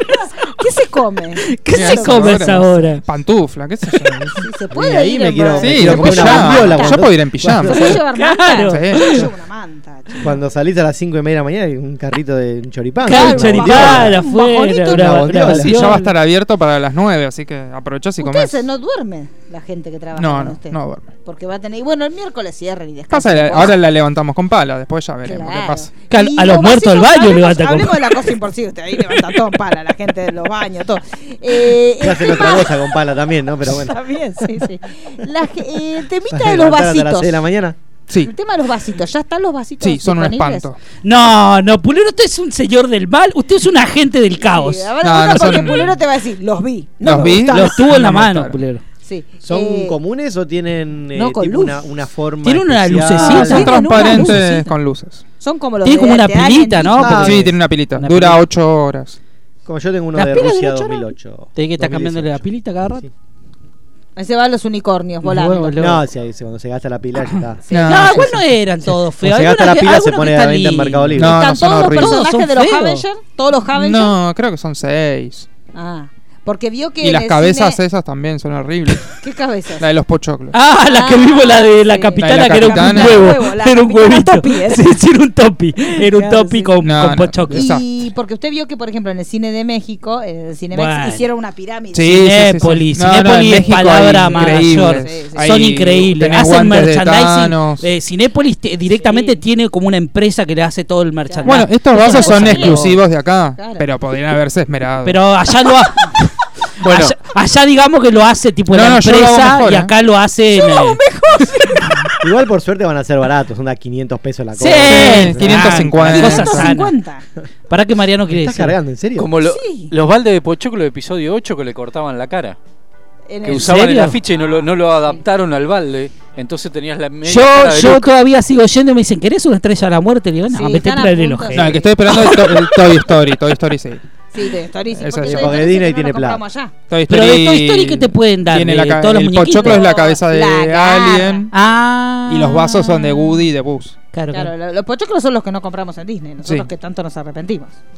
¿Qué se come? qué Sí, se a come a esa esa hora? Pantufla, qué sé yo. Sí, ¿Se Y puede ahí ir me en quiero, bola? Sí, me lo quiero que comprar ya- una mandiola. ya cuando- puedo ir en pijama. cuando- ¿Puedo llevar manta? Claro. Sí. Yo llevo una manta. chico. Cuando salís a las 5 y media de la mañana, hay un carrito de un choripán. Claro, una choripán, mandiola. Una afuera, una- bondiola. una Sí, ya va a estar abierto para las nueve, así que aprovechás y comés. Ustedes se- no duermen, la gente que trabaja No, con no, usted. no duerme. Porque va a tener. Y bueno, el miércoles cierran y descansan. Pasa, la- Vos- ahora la levantamos con pala, después ya veremos Claro. qué pasa. Que al- Y a los lo muertos del básico, baño hablemos- levanta con- Hablemos de la cosa imposible. Usted ahí levanta todo en pala, la gente de los baños, todo. Eh, Se el hacen otra tema- cosa con pala también, ¿no? Pero bueno. Está bien, sí, sí. La ge- eh, el temita de los Levantar hasta las vasitos. 6 de la mañana. Sí, El tema de los vasitos. ¿Ya están los vasitos? sí, son un disponibles? espanto. No, no, Pulero, usted es un señor del mal, usted es un agente del caos. Sí, a ver, No, una no porque son- Pulero te va a decir, los vi. No Los me vi, gustaron. Los tuvo en la No, mano, claro. Pulero. Sí. ¿Son eh, comunes o tienen eh, no, con tipo luz. una, una forma? Tiene una especial? Son lucecita. tienen Ah, una transparentes lucecita. con luces. Son como los Tiene de- este como una de Alien pilita, Deep. ¿no? Ah, Porque Sí, tiene una pilita. Una Dura pilita. ocho horas. Como yo tengo uno Las de pilas de Rusia ocho horas. 2008. Tiene este que estar cambiándole la 2018. pilita cada rato. Sí. Ahí se van los unicornios volando. huevos, luego. No, si, si cuando se gasta la pila ya está. No, No, igual no eran todos feos. Cuando se gasta la Algunos que- pila se algunos pone que a la están venta en Mercado lindos. Libre. No, ¿Están no son todos los horribles. Todos personajes son de los feos. Avengers? ¿Todos los Avengers? No, creo que son seis. Ah. Porque vio que. Y en las el cabezas cine- esas también son horribles. ¿Qué cabezas? La de los pochoclos. Ah, la que vimos, la de la capitana, La de la que era capitana. un huevo. Huevo, la era un capitana huevito. topi era. Sí, sí, era un topi. Era un Claro, topi sí. con, No, con no, pochoclo. Y porque usted vio que, por ejemplo, en el cine de México, en el Cinemex, Bueno. hicieron una pirámide. Sí, Cinépolis, Cinépolis es palabra mayor. Son increíbles. Hacen merchandising. Eh, Cinépolis te- directamente tiene como una empresa que le hace todo el merchandising. Bueno, estos Es una vasos son cosa exclusivos de acá, Claro. pero podrían haberse esmerado. Pero allá lo ha- Bueno. allá, allá digamos que lo hace tipo No, la no, yo lo hago empresa mejor, y ¿eh? acá lo hace. en el- Igual por suerte van a ser baratos, onda 500 pesos la Sí, cosa. 550. Cosas Cosas sanas. Para que Mariano quiere ¿Estás decir. cargando, en serio? Como lo- Sí. los baldes de Pochoclo de episodio 8 que le cortaban la cara. En Que el- usaban el serio? afiche y no lo, no lo adaptaron al balde. Entonces tenías la media cara Yo, de yo Luca. todavía sigo yendo y me dicen, ¿querés una estrella a la muerte? Le digo, no, Sí, metete están a por el punto. ojete. No, el que estoy esperando es to- el Toy Story. Toy Story sí. Sí, de Story. Eso sí. Porque Disney tiene plata. Toy Pero Story, de Toy Story, ¿qué te pueden dar? Tiene De la ca- todos los el muñequitos. pochoclo es la cabeza de La garra. Alien. Ah. Y los vasos son de Woody y de Buzz. Claro, Claro, lo- los pochoclos son los que no compramos en Disney, nosotros Sí. que tanto nos arrepentimos.